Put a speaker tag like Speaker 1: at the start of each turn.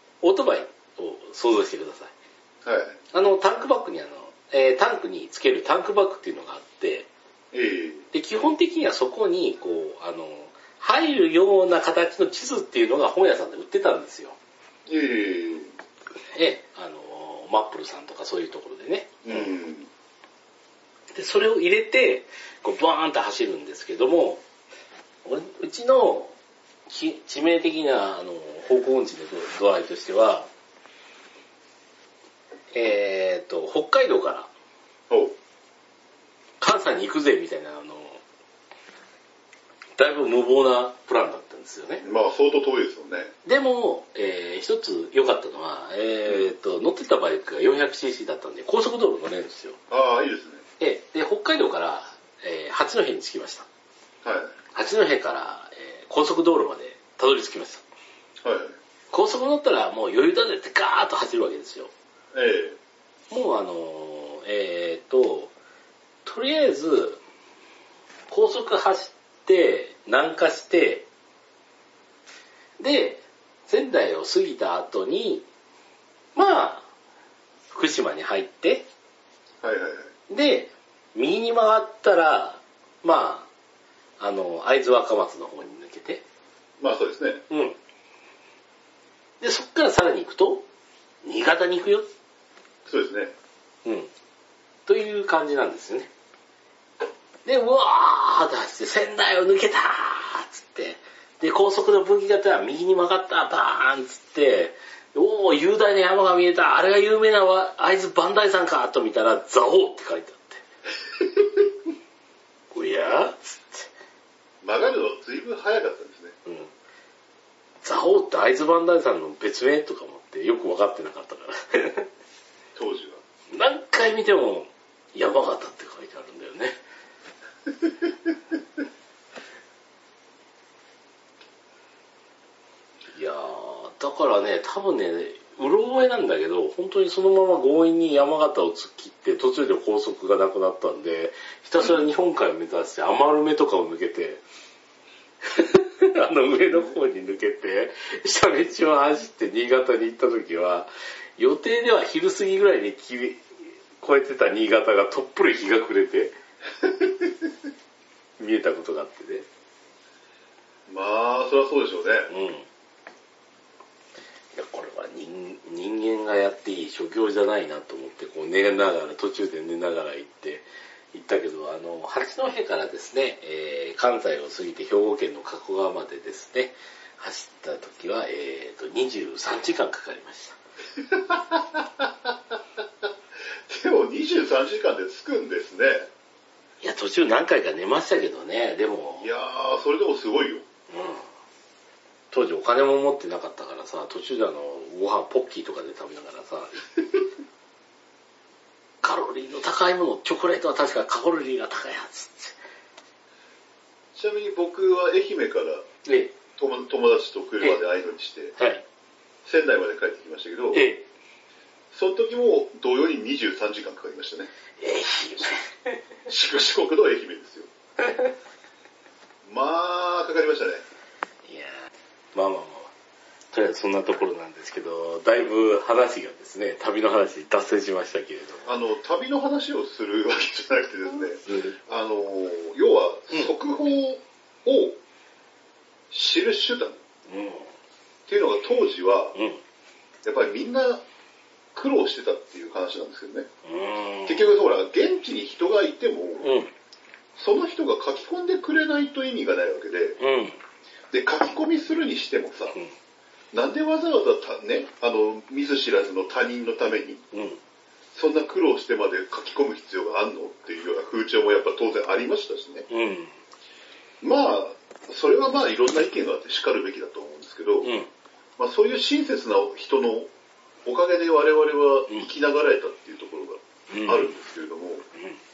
Speaker 1: オートバイを想像してください。
Speaker 2: はい。
Speaker 1: あの、タンクバッグにあの、えータンクにつけるタンクバッグっていうのがあって、
Speaker 2: ええ
Speaker 1: で、基本的にはそこに、こう、あの、入るような形の地図っていうのが本屋さんで売ってたんですよ。
Speaker 2: ええ
Speaker 1: ええ、あの、マップルさんとかそういうところでね。
Speaker 2: うん。
Speaker 1: で、それを入れて、こう、バーンと走るんですけども、俺うちのき致命的な、あの、方向音痴の度合いとしては、えー、と、北海道から
Speaker 2: ほう。
Speaker 1: 関西に行くぜみたいな、あの、だいぶ無謀なプランだったんですよね。
Speaker 2: まあ相当遠いですよね。
Speaker 1: でも、えー一つ良かったのは、えーと、乗ってたバイクが 400cc だったんで、高速道路乗れるんですよ。
Speaker 2: ああ、いいですね。
Speaker 1: で、で北海道から、えー八戸に着きました。
Speaker 2: はい。
Speaker 1: 八戸から、えー高速道路までたどり着きました。
Speaker 2: はい。
Speaker 1: 高速乗ったらもう余裕だねってガーッと走るわけですよ。
Speaker 2: ええ
Speaker 1: もうあのーえーと、とりあえず、高速走って、南下して、で、仙台を過ぎた後に、まあ、福島に入って、
Speaker 2: はいはいはい。
Speaker 1: で、右に回ったら、まあ、あの、会津若松の方に抜けて、
Speaker 2: まあそうですね。
Speaker 1: うん。で、そっからさらに行くと、新潟に行くよ。
Speaker 2: そうですね。
Speaker 1: うん。という感じなんですよね。で、うわーって走って、仙台を抜けたーっつって、で、高速の分岐型は右に曲がった、バーンっつって、おー、雄大な山が見えた、あれが有名なわ会津磐梯山か、と見たら、ザオーって書いてあって。おやーっつって。
Speaker 2: 曲がるのは随分早かったですね。
Speaker 1: うん。ザオーって会津磐梯山の別名とかもってよく分かってなかったから。
Speaker 2: 当時は。
Speaker 1: 何回見ても山形って書いてあるんだよね。いやー、だからね、多分ね、うろ覚えなんだけど、本当にそのまま強引に山形を突っ切って、途中で高速がなくなったんで、ひたすら日本海を目指して、余る目とかを抜けて、 あの上の方に抜けて、下道を走って新潟に行った時は、予定では昼過ぎぐらいに切り越えてた新潟がとっぷり日が暮れて、 見えたことがあってね。
Speaker 2: まあ、そりゃそうでしょうね。
Speaker 1: うん。いや、これは人人間がやっていい所業じゃないなと思って、こう寝ながら、途中で寝ながら行って、行ったけど、あの、八戸からですね、えー関西を過ぎて兵庫県の加古川までですね、走った時は、えーと、23時間かかりました。
Speaker 2: でも23時間で着くんですね。
Speaker 1: いや、途中何回か寝ましたけどね、でも
Speaker 2: い、やー、それでもすごい
Speaker 1: う
Speaker 2: よ。
Speaker 1: ん当時お金も持ってなかったからさ、途中であの、ご飯ポッキーとかで食べながら さ、カロリーの高いもの、チョコレートは確かカロリーが高いはずっ
Speaker 2: ちなみに僕は愛媛から
Speaker 1: つって。え
Speaker 2: 友友達と車でアイドルして、
Speaker 1: え、はい。
Speaker 2: 仙台まで帰ってきましたけど、
Speaker 1: ええ、
Speaker 2: その時も同様に23時間かかりましたね。
Speaker 1: ええ、
Speaker 2: 四国の愛媛です よ。まあ、かかりましたね。
Speaker 1: いやーまあまあまあ。とりあえずそんなところなんですけど、だいぶ話がですね、旅の話に脱線しましたけれども。
Speaker 2: あの、旅の話をするわけじゃなくてですね、
Speaker 1: うん
Speaker 2: あの、要は
Speaker 1: うん、
Speaker 2: 速報を知る手段っ
Speaker 1: うん。
Speaker 2: ていうのが当時は、
Speaker 1: うん。
Speaker 2: やっぱりみんな苦労してたっていう話なんですけどね。
Speaker 1: うん。
Speaker 2: 結局、ほら、現地に人がいても、
Speaker 1: うん。
Speaker 2: その人が書き込んでくれないと意味がないわけで、
Speaker 1: うん。
Speaker 2: で、書き込みするにしてもさ、
Speaker 1: うん
Speaker 2: なんでわざわざた、ね、あの、見ず知らずの他人のために、
Speaker 1: うん。
Speaker 2: そんな苦労してまで書き込む必要があんのっていうような風潮もやっぱ当然ありましたしね。
Speaker 1: うん。
Speaker 2: まあ、それはまあいろんな意見があって叱るべきだと思うんですけど、
Speaker 1: うん。
Speaker 2: まあそういう親切な人のおかげで我々は生きながらえたっていうところがあるんですけれども、